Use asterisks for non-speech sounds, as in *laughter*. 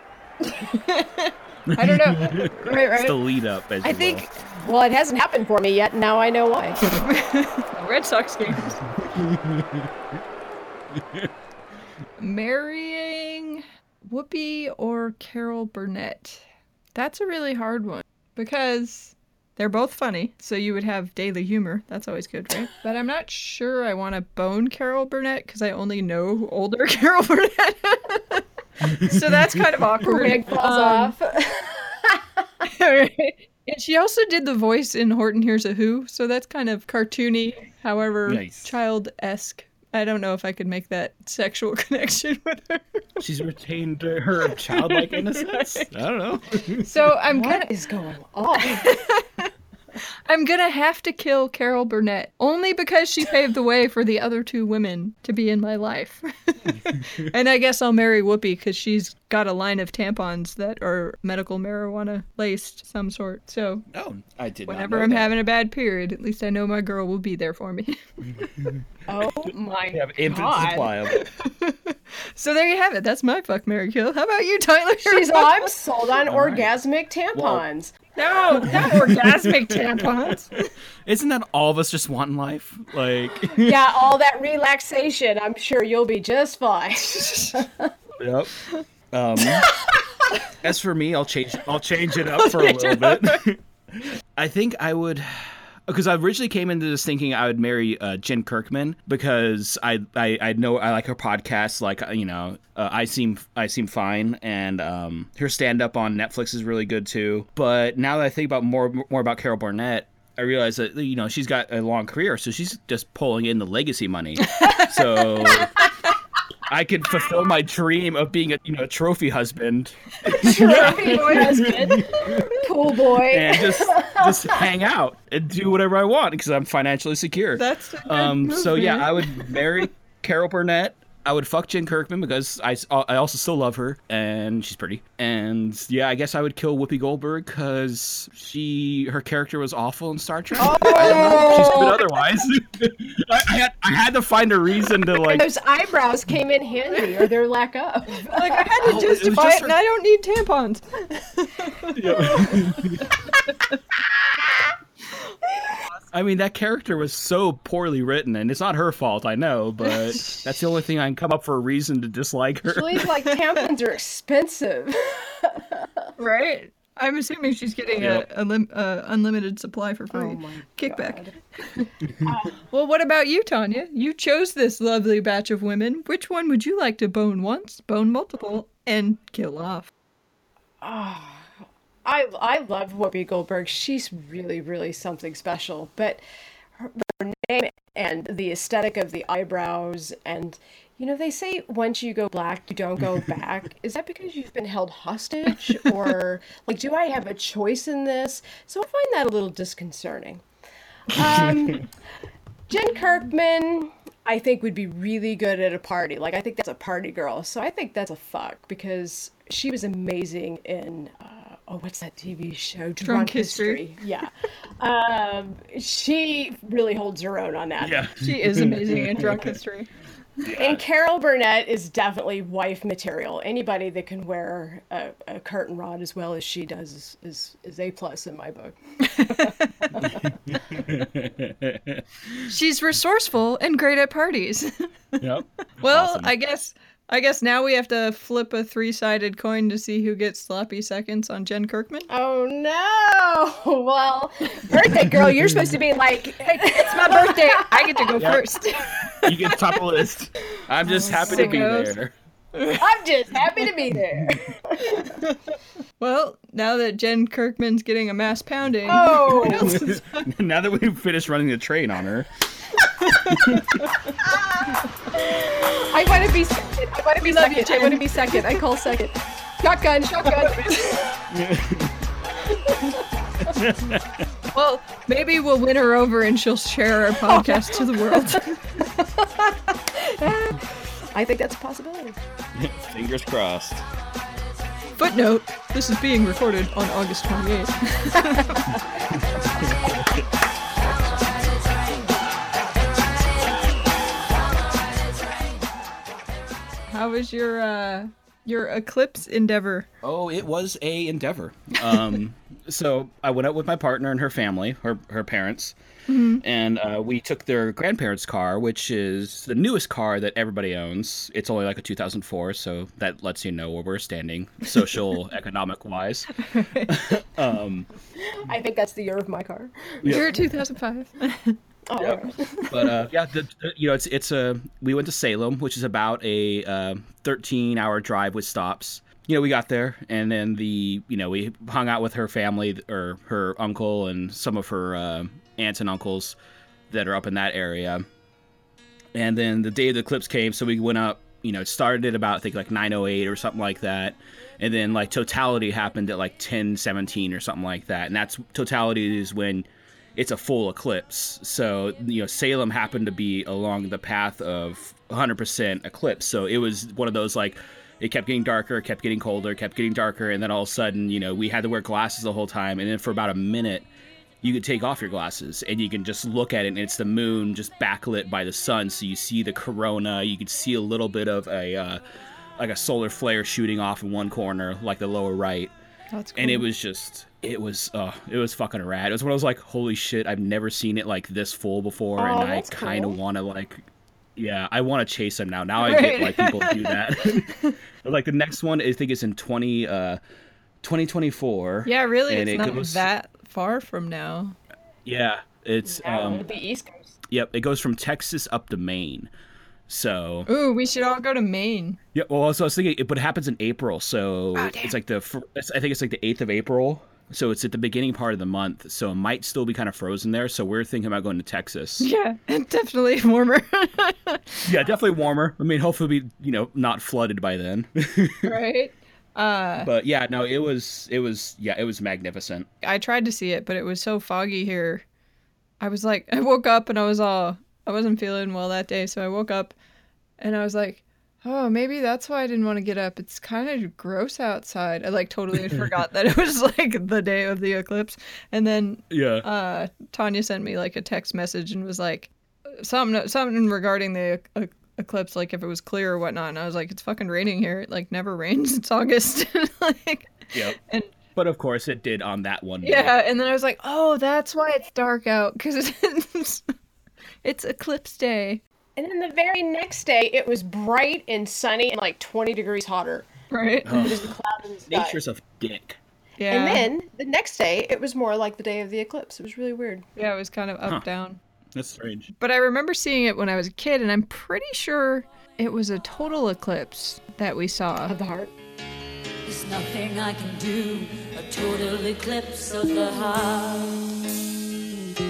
*laughs* I don't know. *laughs* right, It's the right. lead up. As I you will. think, well, it hasn't happened for me yet. Now I know why. *laughs* Red Sox games. Marrying Whoopi or Carol Burnett? That's a really hard one because they're both funny. So you would have daily humor. That's always good, right? But I'm not sure I want to bone Carol Burnett because I only know older *laughs* Carol Burnett. so that's kind of awkward. Wig falls Um, off. *laughs* Right. And she also did the voice in Horton Hears a Who, so that's kind of cartoony, however, Nice. child esque. I don't know if I could make that sexual *laughs* connection with her. she's retained her childlike *laughs* innocence. I don't know. So I'm kind of what is going on? *laughs* I'm gonna have to kill Carol Burnett only because she paved the way for the other two women to be in my life. *laughs* and I guess I'll marry Whoopi because she's got a line of tampons that are medical marijuana laced some sort. So No, I did whenever not. know I'm that. having a bad period, at least I know my girl will be there for me. *laughs* Oh my We have infinite God. supply of it. *laughs* so there you have it. That's my fuck Mary kill. How about you, Tyler? She's I'm sold on All right. orgasmic tampons. No, not orgasmic tampons. Isn't that all of us just want in life? Like, yeah, *laughs* all that relaxation. I'm sure you'll be just fine. yep. Um, *laughs* as for me, I'll change. I'll change it up for a little bit. *laughs* I think I would, because I originally came into this thinking I would marry uh, Jen Kirkman because I, I I know I like her podcast. Like you know, uh, I seem I seem fine, and um, her stand up on Netflix is really good too. But now that I think about more more about Carol Burnett. I realized that you know she's got a long career, so she's just pulling in the legacy money. *laughs* so I could fulfill my dream of being a you know a trophy husband Trophy *laughs* boy husband. Pool boy. and just *laughs* just *laughs* hang out and do whatever I want because I'm financially secure. That's a good um. move, So yeah. I would *laughs* marry Carol Burnett. I would fuck Jen Kirkman because I, I also still love her and she's pretty. And yeah, I guess I would kill Whoopi Goldberg because she her character was awful in Star Trek. I don't know. She's good otherwise. I, I had I had to find a reason to like. Those eyebrows came in handy, or their lack of. like I had to Oh, it was justify just it, her- and I don't need tampons. I mean, that character was so poorly written, and it's not her fault, I know, but *laughs* that's the only thing I can come up for a reason to dislike her. Julie's like *laughs* tampons are expensive. *laughs* Right? I'm assuming she's getting Yep. a, a lim- uh, unlimited supply for free. Oh my Kickback. well, what about you, Tanya? You chose this lovely batch of women. Which one would you like to bone once, bone multiple, and kill off? I I love Whoopi Goldberg. She's really really something special. But her, her name and the aesthetic of the eyebrows and you know they say once you go black you don't go *laughs* back. Is that because you've been held hostage or like do I have a choice in this? So I find that a little disconcerting. Um, *laughs* Jen Kirkman, I think would be really good at a party. Like I think that's a party girl. So I think that's a fuck because she was amazing in uh, oh what's that TV show? Drunk, History. Yeah, um, she really holds her own on that. Yeah. She is amazing in drunk *laughs* history. And Carol Burnett is definitely wife material. Anybody that can wear a, a curtain rod as well as she does is is, is a plus in my book. *laughs* She's resourceful and great at parties. Yep. well, Awesome. I guess I guess now we have to flip a three-sided coin to see who gets sloppy seconds on Jen Kirkman. Oh no! *laughs* Well, birthday girl, you're supposed to be like, hey, it's my birthday. I get to go Yep. first. You get top of the list. I'm just oh, happy to be sickos. there. I'm just happy to be there. *laughs* well, now that Jen Kirkman's getting a mass pounding, Oh, *laughs* now that we've finished running the train on her, I want to be second. I want to be love you, second. I want to be second. I call second. Shotgun, shotgun. *laughs* well, maybe we'll win her over and she'll share our podcast to the world. *laughs* I think that's a possibility. *laughs* fingers crossed. Footnote: This is being recorded on August 28th. How was your uh your eclipse endeavor? Oh, it was a endeavor. Um, *laughs* so I went out with my partner and her family, her her parents, and uh, we took their grandparents' car, which is the newest car that everybody owns. It's only like a 2004, so that lets you know where we're standing, social, *laughs* economic wise. *laughs* I think that's the year of my car. Year 2005. Oh, Yep. but uh, yeah, the, the- you know, it's it's a we went to Salem, which is about a uh, 13 hour drive with stops. You know, we got there, and then the you know we hung out with her family or her uncle and some of her uh, aunts and uncles that are up in that area. And then the day of the eclipse came, so we went up. You know, it started at about I think like 9:08 or something like that, and then like totality happened at like 10:17 or something like that. And that's totality is when it's a full eclipse. So, you know, Salem happened to be along the path of 100% eclipse. So it was one of those like, it kept getting darker, kept getting colder, kept getting darker. And then all of a sudden, you know, we had to wear glasses the whole time. And then for about a minute, you could take off your glasses and you can just look at it and it's the moon just backlit by the sun. So you see the corona, you could see a little bit of a, uh, like a solar flare shooting off in one corner, like the lower right That's cool. and it was just it was uh it was fucking rad. It was when I was like, holy shit, I've never seen it like this full before, Oh, and I kind of cool. want to like, yeah, I want to chase him now. Now I get like people do that. *laughs* like the next one, I think it's in twenty uh, twenty twenty four. yeah, really, and it's it not goes- that far from now. Yeah, it's um, the East Coast. yep, it goes from Texas up to Maine. So Ooh, we should all go to Maine. yeah, well, so I was thinking, it, but it happens in April, so Oh, it's like the fir- I think it's like the eighth of April so it's at the beginning part of the month, so it might still be kind of frozen there. So we're thinking about going to Texas. *laughs* Yeah, definitely warmer. *laughs* yeah, definitely warmer. I mean, hopefully, be you know not flooded by then. *laughs* right. Uh, but yeah, no, it was it was yeah, it was magnificent. I tried to see it, but it was so foggy here. I was like, I woke up and I was all, I wasn't feeling well that day, so I woke up and I was like, oh, maybe that's why I didn't want to get up. It's kind of gross outside. I like totally *laughs* forgot that it was like the day of the eclipse. And then yeah, uh, Tanya sent me like a text message and was like, something something regarding the uh, eclipse, like if it was clear or whatnot. And I was like, it's fucking raining here. It like never *laughs* rains. It's August. *laughs* like, yep. And but of course it did on that one. Yeah, and then I was like, oh, that's why it's dark out because it's, it's eclipse day. And then the very next day, it was bright and sunny and like 20 degrees hotter. Right. Oh. It was the cloud in the sky. Nature's a dick. Yeah. And then the next day, it was more like the day of the eclipse. It was really weird. Yeah, it was kind of up Huh. down. That's strange. But I remember seeing it when I was a kid, and I'm pretty sure it was a total eclipse that we saw. Of the heart. There's nothing I can do, a total eclipse of the heart.